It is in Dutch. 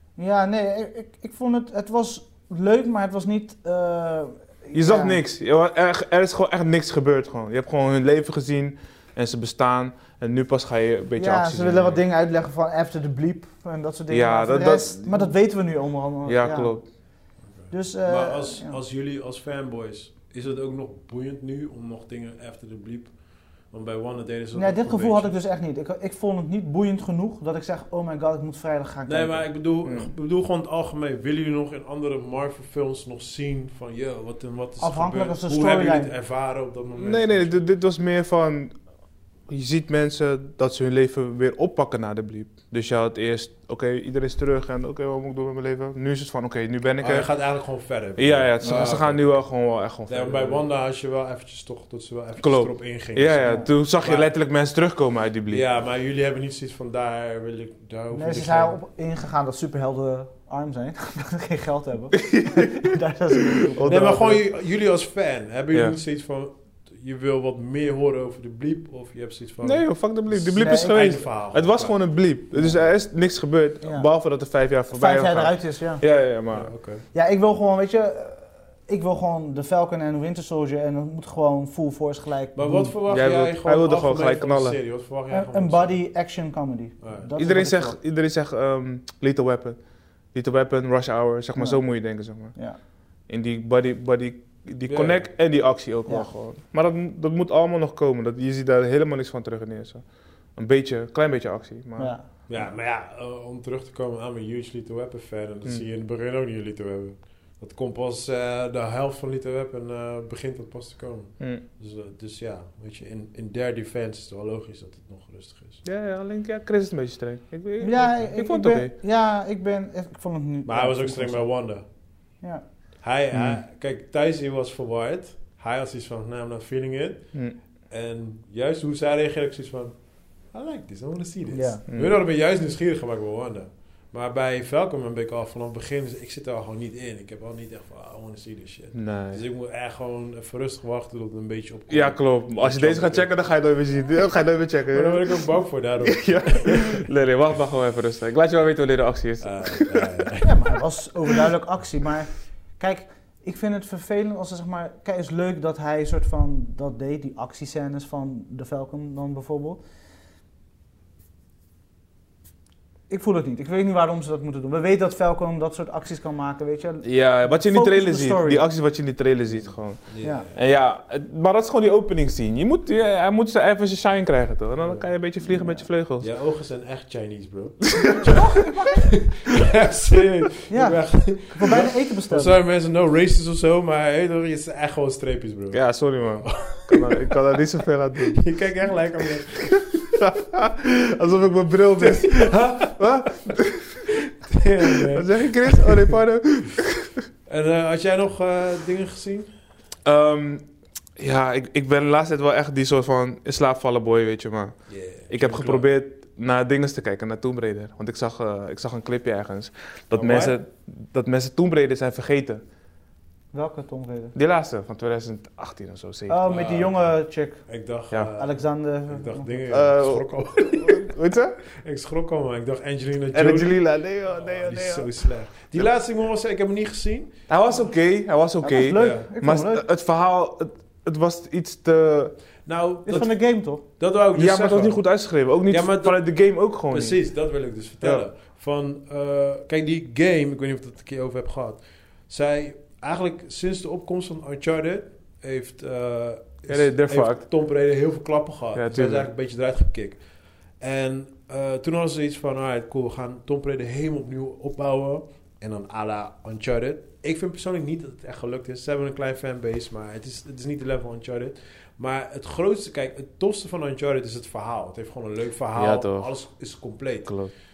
bij. Ja, nee, ik, ik, ik vond het... Het was leuk, maar het was niet... eh, Je zag ja. niks. Je wa- Er, er is gewoon echt niks gebeurd gewoon. Je hebt gewoon hun leven gezien en ze bestaan. En nu pas ga je een beetje ja, actie ze zien. willen wat dingen uitleggen van after the bleep en dat soort dingen. Ja, maar, voor dat- de dat- rest- maar dat weten we nu allemaal. Ja, klopt. Dus, eh, maar als, ja. als jullie als fanboys, is het ook nog boeiend nu om nog dingen after the bleep? Want bij Wanda deden ze dat Nee, ook dit een gevoel had ik beetje. dus echt niet. Ik, ik vond het niet boeiend genoeg dat ik zeg, oh my god, ik moet vrijdag gaan Nee, kijken. maar ik bedoel, Ja. ik bedoel gewoon het algemeen. Willen jullie nog in andere Marvel films nog zien van, yo, wat, en wat is er Afhankelijk gebeurd? als de Hoe hebben jullie het storyline. ervaren op dat moment? Nee, nee, dit, dit was meer van. Je ziet mensen dat ze hun leven weer oppakken na de bliep. Dus je had eerst, oké, iedereen is terug en oké, wat moet ik doen met mijn leven? Nu is het van, oké, nu ben ik Ah, je er. gaat eigenlijk gewoon verder. Ja, ja, ze, Ah, ze oké. gaan nu wel gewoon wel echt gewoon Nee, maar bij verder. Wanda had je wel eventjes toch dat ze wel eventjes Klopt. erop ingingen. Ja, ja, toen zag je Maar- letterlijk mensen terugkomen uit die bliep. Ja, maar jullie hebben niet zoiets van daar wil ik daar hoef Nee, ik ze niet zijn van. op ingegaan dat superhelden arm zijn. dat ze geen geld hebben. Daar zijn ze niet op. Nee, maar gewoon j- jullie als fan hebben jullie Ja. niet zoiets van je wil wat meer horen over de bliep of je hebt zoiets van Nee, joh, fuck de bliep. De bliep Nee, is ik- geweest. verhaal. Het was gewoon een bliep. Dus er is niks gebeurd. Ja. Behalve dat er vijf jaar voorbij Vijf jaar waren. eruit is, ja. Ja, ja, ja, Ja, maar. oké. Ja, ik wil gewoon, weet je... eh, Ik wil gewoon de Falcon en Winter Soldier en dat moet gewoon full force gelijk. Maar doen. wat verwacht jij, Jij wil- gewoon hij wilde gewoon algemeen gelijk van de knallen. Serie? Wat verwacht jij Een, gewoon een van de body action comedy. Ja. Dat is Iedereen wat ik zegt, wil. iedereen zegt ehm, Lethal Weapon. Lethal Weapon, Rush Hour, zeg maar, Ja. zo moet je denken, zeg maar. Ja. In die body, body die Ja. connect en die actie ook Ja. wel gewoon. Maar dat, dat moet allemaal nog komen. Dat, je ziet daar helemaal niks van terug in eerste. Een beetje, een klein beetje actie. Maar Ja. serie? Ja, maar ja, eh, om terug te komen aan mijn huge Little Weapon fan en dat Hmm. zie je in het begin ook niet in Little Weapon. Dat komt pas eh, de helft van Little Weapon eh, begint dat pas te komen. Hm. Dus, eh, dus ja, weet je, in, in their defense is het wel logisch dat het nog rustig is. Ja, ja, alleen ja, Chris is een beetje streng. Ik, ik, Ja, ik, ik, vond ik het ben, oké. Ja, ik ben... Ik vond het nu... Maar hij was ook streng bij Wanda. Ja. Hij, Hmm. hij- kijk, Thijs die was verward. Hij had zoiets van, nou, I'm not feeling it. Hm. En juist hoe zij reageerde, ik zoiets van, I like this, I want to see this. Mm. Ja. We hadden me juist nieuwsgierig gemaakt bij Wanda. Maar bij Falcon ben ik al vanaf het begin, dus ik zit daar gewoon niet in. Ik heb al niet echt van, I want to see this shit. Dus Nee. ik moet echt gewoon even rustig wachten tot het een beetje opkomt. Ja, klopt. Als je deze gaat checken, dan ga je het nooit meer zien. Dan ga je het nooit meer Maar daar checken. ben ik ook bang voor daardoor. Ja. Nee, nee, wacht maar gewoon even rustig. Ik laat je wel weten wanneer de actie is. Ah, ja, ja. Ja, maar het was overduidelijk actie. Maar kijk, ik vind het vervelend als ze zeg maar... Kijk, het is leuk dat hij een soort van dat deed. Die actiescènes van de Falcon dan bijvoorbeeld. Ik voel het niet. Ik weet niet waarom ze dat moeten doen. We weten dat Falcon dat soort acties kan maken, weet je. Ja, wat je in die Focus trailer op de ziet. story. Die acties wat je in die trailer ziet gewoon. Ja. En ja, het- maar dat is gewoon die opening scene. Je moet, je, hij moet zijn- even zijn shine krijgen toch? En dan kan je een beetje vliegen met je vleugels. Jouw ogen zijn echt Chinese, bro. ja, serieus. Ja. Ik ben echt- Ik wil bijna eten bestellen. Sorry mensen, no racist of zo, maar hey, toch, je is echt gewoon streepjes, bro. Ja, sorry man. Ik kan daar- Ik kan daar niet zoveel aan doen. Je kijkt echt lekker me. Alsof ik mijn bril mis. Damn, man. Wat zeg je Chris? Oh nee, pardon. En eh, had jij nog eh, dingen gezien? Ehm, ja, ik, ik ben de laatste tijd wel echt die soort van in slaap vallen boy, weet je maar. Ik heb geprobeerd naar dingen te kijken, naar Tomb Raider. Want ik zag, eh, ik zag een clipje ergens. Dat, Oh, waar? mensen, dat mensen Tomb Raider zijn vergeten. Welke Tom Raider? Die laatste, van 2018 of zo, 17. Oh, met die jonge chick. Ik dacht... Ja. eh, Alexander. ik dacht dingen, Eh, ik schrok al. Weet je? ik schrok al, maar ik dacht Angelina Jolie. En de Jalila, nee joh, nee Oh, joh, die nee is joh. zo slecht. Die laatste, ik moet wel zeggen, ik heb hem niet gezien. Hij was oké, hij was oké. Ja, dat was leuk. Ja. Ik vond Maar het leuk. het verhaal, het, het was iets te... Nou, Dit dat, is van de game toch? dat wou ik dus ja, maar het zeggen. was niet goed uitgeschreven. Ook niet Ja, maar dat- vanuit de game ook gewoon niet. Precies, dat wil ik dus vertellen. Van, eh, kijk, die game, ik weet niet of ik het een keer over heb gehad. Zij, eigenlijk sinds de opkomst van Uncharted, heeft, eh is- nee, they're heeft fucked. Tom Brady heel veel klappen gehad. Ja, Zij is tuurlijk. eigenlijk een beetje eruit gekikt. En eh, toen hadden ze iets van, alright, cool, we gaan Tom Brady helemaal opnieuw opbouwen. En dan à la Uncharted. Ik vind persoonlijk niet dat het echt gelukt is. Ze hebben een klein fanbase, maar het is, het is niet de level Uncharted. Maar het grootste, kijk, het tofste van Uncharted is het verhaal. Het heeft gewoon een leuk verhaal. Ja, toch. Alles is compleet. Klopt.